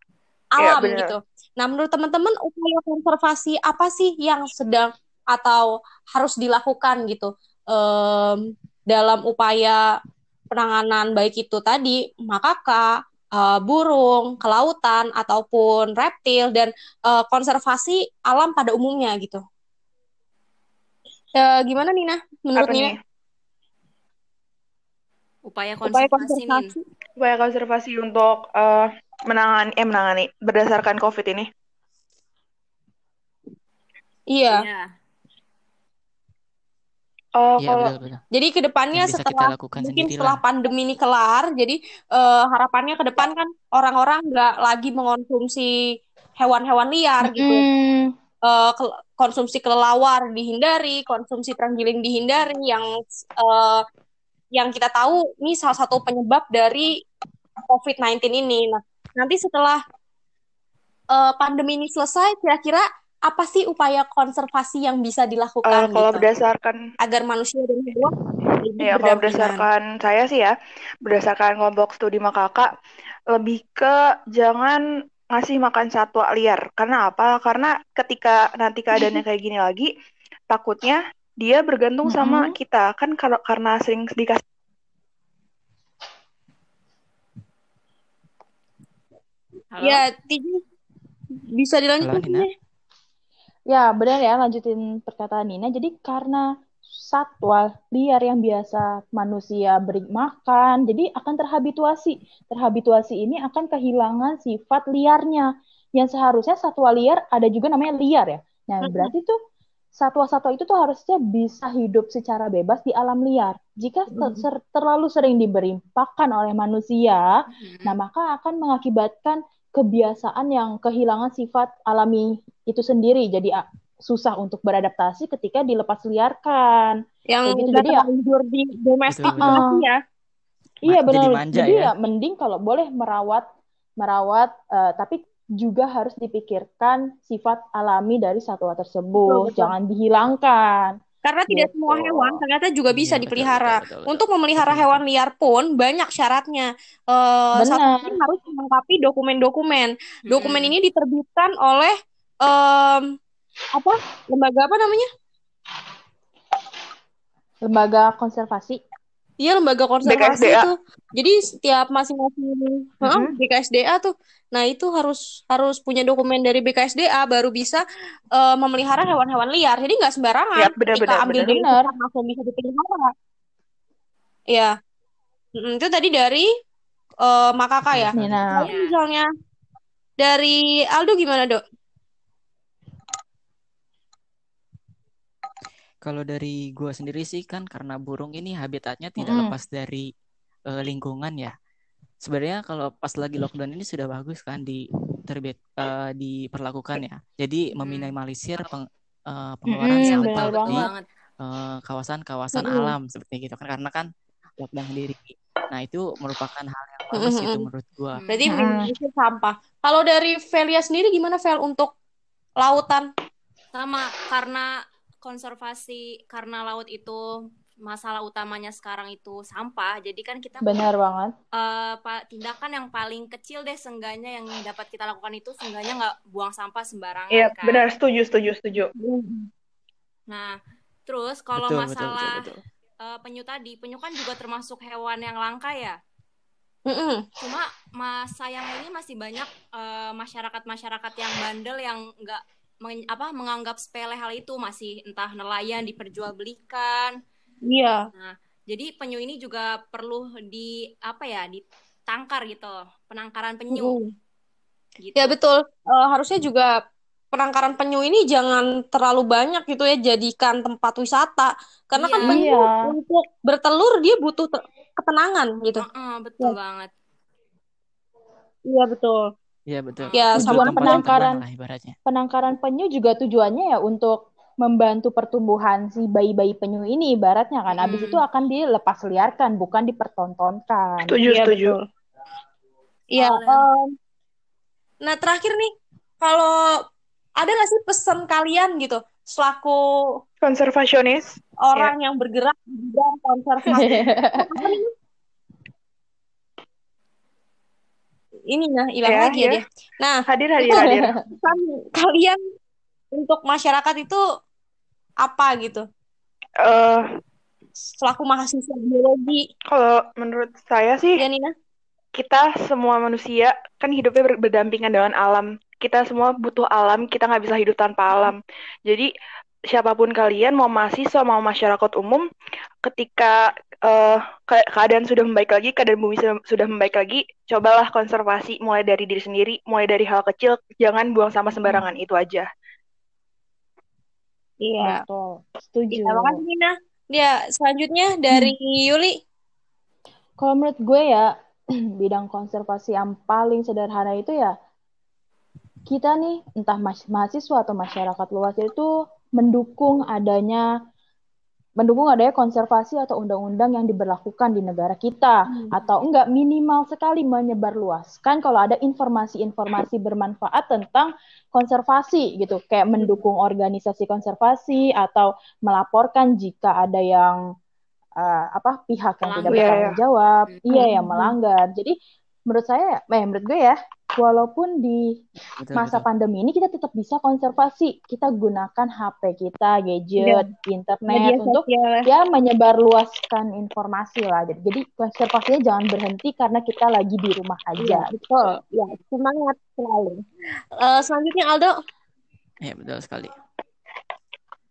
Ya, alam bener. gitu. Nah, menurut teman-teman upaya konservasi apa sih yang sedang atau harus dilakukan gitu em, dalam upaya penanganan baik itu tadi makaka, eh, burung, kelautan ataupun reptil dan eh, konservasi alam pada umumnya gitu. Eh, gimana Nina? Menurut Apa Nina nih? Upaya upaya konservasi, Nin. konservasi? Upaya konservasi untuk eh, menangani, eh menangani berdasarkan COVID ini. Iya. Iya. Eh, Iya, kalau betul-betul. Jadi ke depannya Yang bisa kita setelah lakukan mungkin setelah lah. pandemi ini kelar, jadi eh, harapannya ke depan kan orang-orang nggak lagi mengonsumsi hewan-hewan liar gitu. Eh, ke- konsumsi kelelawar dihindari, konsumsi terenggiling dihindari, yang eh, yang kita tahu ini salah satu penyebab dari COVID-19 ini. Nah, nanti setelah eh, pandemi ini selesai, kira-kira apa sih upaya konservasi yang bisa dilakukan kalau gitu berdasarkan agar manusia dan hewan ya kalau berdasarkan saya sih ya, berdasarkan kelompok studi Makaka lebih ke jangan ngasih makan satwa liar. Karena apa? Karena ketika nanti keadaannya kayak gini lagi, takutnya dia bergantung sama Mm-mm. kita. Kan kalau karena sering dikasih Halo? Ya, Tiji bisa Halo, deh. Ya, benar ya, lanjutin perkataan Nina. Jadi karena satwa liar yang biasa manusia beri makan, jadi akan terhabituasi. Terhabituasi ini akan kehilangan sifat liarnya. Yang seharusnya satwa liar ada juga namanya liar ya. Nah, berarti tuh satwa-satwa itu tuh harusnya bisa hidup secara bebas di alam liar. Jika ter- ser- terlalu sering diberi pakan oleh manusia, Mm-mm. Nah, maka akan mengakibatkan kebiasaan yang kehilangan sifat alami itu sendiri. Jadi susah untuk beradaptasi ketika dilepas liarkan. Yang gitu. Jadi ya, di domestikasi uh-uh. ya. iya benar. jadi manja Jadi ya. ya mending kalau boleh merawat, merawat, eh, tapi juga harus dipikirkan sifat alami dari satwa Betul, tersebut. betul. Jangan dihilangkan. Karena tidak semua Gitu. hewan ternyata juga bisa Iya, betul, dipelihara. betul, betul, betul. Untuk memelihara Betul, hewan betul. liar pun banyak syaratnya. Eh, satu harus melengkapi dokumen-dokumen. Dokumen Mm-mm. ini diterbitkan oleh em, apa? Lembaga apa namanya? Lembaga konservasi. Iya, lembaga konservasi BKSDA. itu. Jadi setiap masing-masing Heeh, Mm-mm. BKSDA tuh. Nah, itu harus harus punya dokumen dari BKSDA baru bisa eh, memelihara hewan-hewan liar. Jadi nggak sembarangan ya ketika benar-benar ambil hutan langsung bisa dipelihara. Ya, Mm, itu tadi dari eh, Makaka Iya, ya. Nina. Iya. misalnya dari Aldo gimana, Dok? Kalau dari gua sendiri sih kan karena burung ini habitatnya tidak Mm-mm. lepas dari eh, lingkungan ya. Sebenarnya kalau pas lagi lockdown ini sudah bagus kan di terbit eh, diperlakukan ya. Jadi meminimalisir peng- Mm-mm, pengeluaran benar sampah di kawasan-kawasan Mm-mm. alam seperti gitu kan karena kan lockdown sendiri. Nah, itu merupakan hal yang bagus itu Mm-mm. menurut gua. Hmm. Berarti minimalisir sampah. Kalau dari Velia sendiri gimana Vel untuk lautan? Sama karena konservasi karena laut itu masalah utamanya sekarang itu sampah. Jadi kan kita Benar banget. eh, pa- tindakan yang paling kecil deh seenggaknya yang dapat kita lakukan itu seenggaknya nggak buang sampah sembarangan Iya, kan. benar, setuju, setuju, setuju. Nah, terus kalau Betul, betul, betul, masalah betul. eh, penyu tadi, penyu kan juga termasuk hewan yang langka ya. Mm-mm. Cuma mas sayangnya ini masih banyak eh, masyarakat-masyarakat yang bandel yang nggak meng- apa menganggap sepele hal itu masih entah nelayan diperjualbelikan. Iya. Jadi penyu ini juga perlu di apa ya ditangkar gitu, penangkaran penyu Mm-mm. gitu. Ya betul. Eh, harusnya juga penangkaran penyu ini jangan terlalu banyak gitu ya jadikan tempat wisata. Karena kan Iya. penyu Iya. untuk bertelur dia butuh te- ketenangan gitu. Heeh, betul banget. Iya betul. Iya, betul. Ya, sama tempat penangkaran. tenang lah ibaratnya. Penangkaran penyu juga tujuannya ya untuk membantu pertumbuhan si bayi-bayi penyu ini ibaratnya kan. Habis Hmm. itu akan dilepas liarkan, bukan dipertontonkan. Setuju, Iya setuju. betul. Iya. Soalnya- em, nah terakhir nih, kalau ada nggak sih pesan kalian gitu selaku Konservasionis. orang yang bergerak di bidang konservasi? Apa nih? Ini nah hilang Ya, lagi ya ya. dia. Nah Hadir, hadir, hadir. pesan kalian untuk masyarakat itu apa gitu? Eh, Selaku mahasiswa biologi, kalau menurut saya sih, ya Nina? kita semua manusia kan hidupnya ber- berdampingan dengan alam. Kita semua butuh alam, kita nggak bisa hidup tanpa alam. Jadi siapa pun kalian, mau mahasiswa, mau masyarakat umum, ketika eh, ke- keadaan sudah membaik lagi, keadaan bumi sudah, sudah membaik lagi, cobalah konservasi mulai dari diri sendiri, mulai dari hal kecil, jangan buang sampah sembarangan, itu aja. Iya. Betul. Setuju. Iya, makasih Nina. Ya, selanjutnya dari Yuli. Kalau menurut gue ya, bidang konservasi yang paling sederhana itu ya, kita nih, entah mahasiswa atau masyarakat luas itu mendukung adanya mendukung adanya konservasi atau undang-undang yang diberlakukan di negara kita. Atau enggak minimal sekali menyebarluaskan kalau ada informasi-informasi bermanfaat tentang konservasi gitu. Kayak mendukung organisasi konservasi atau melaporkan jika ada yang eh, apa pihak yang tidak Melanggar. bertanggung jawab. Hmm. iya yang melanggar. Jadi menurut saya eh menurut gue ya walaupun di Betul, masa betul. pandemi ini kita tetap bisa konservasi kita gunakan HP kita gadget internet Media untuk sosial. ya menyebarluaskan informasi lah. Jadi, jadi konservasinya jangan berhenti karena kita lagi di rumah Iya, aja. betul. Ya, semangat selalu. Eh, selanjutnya Aldo. Ya, betul sekali.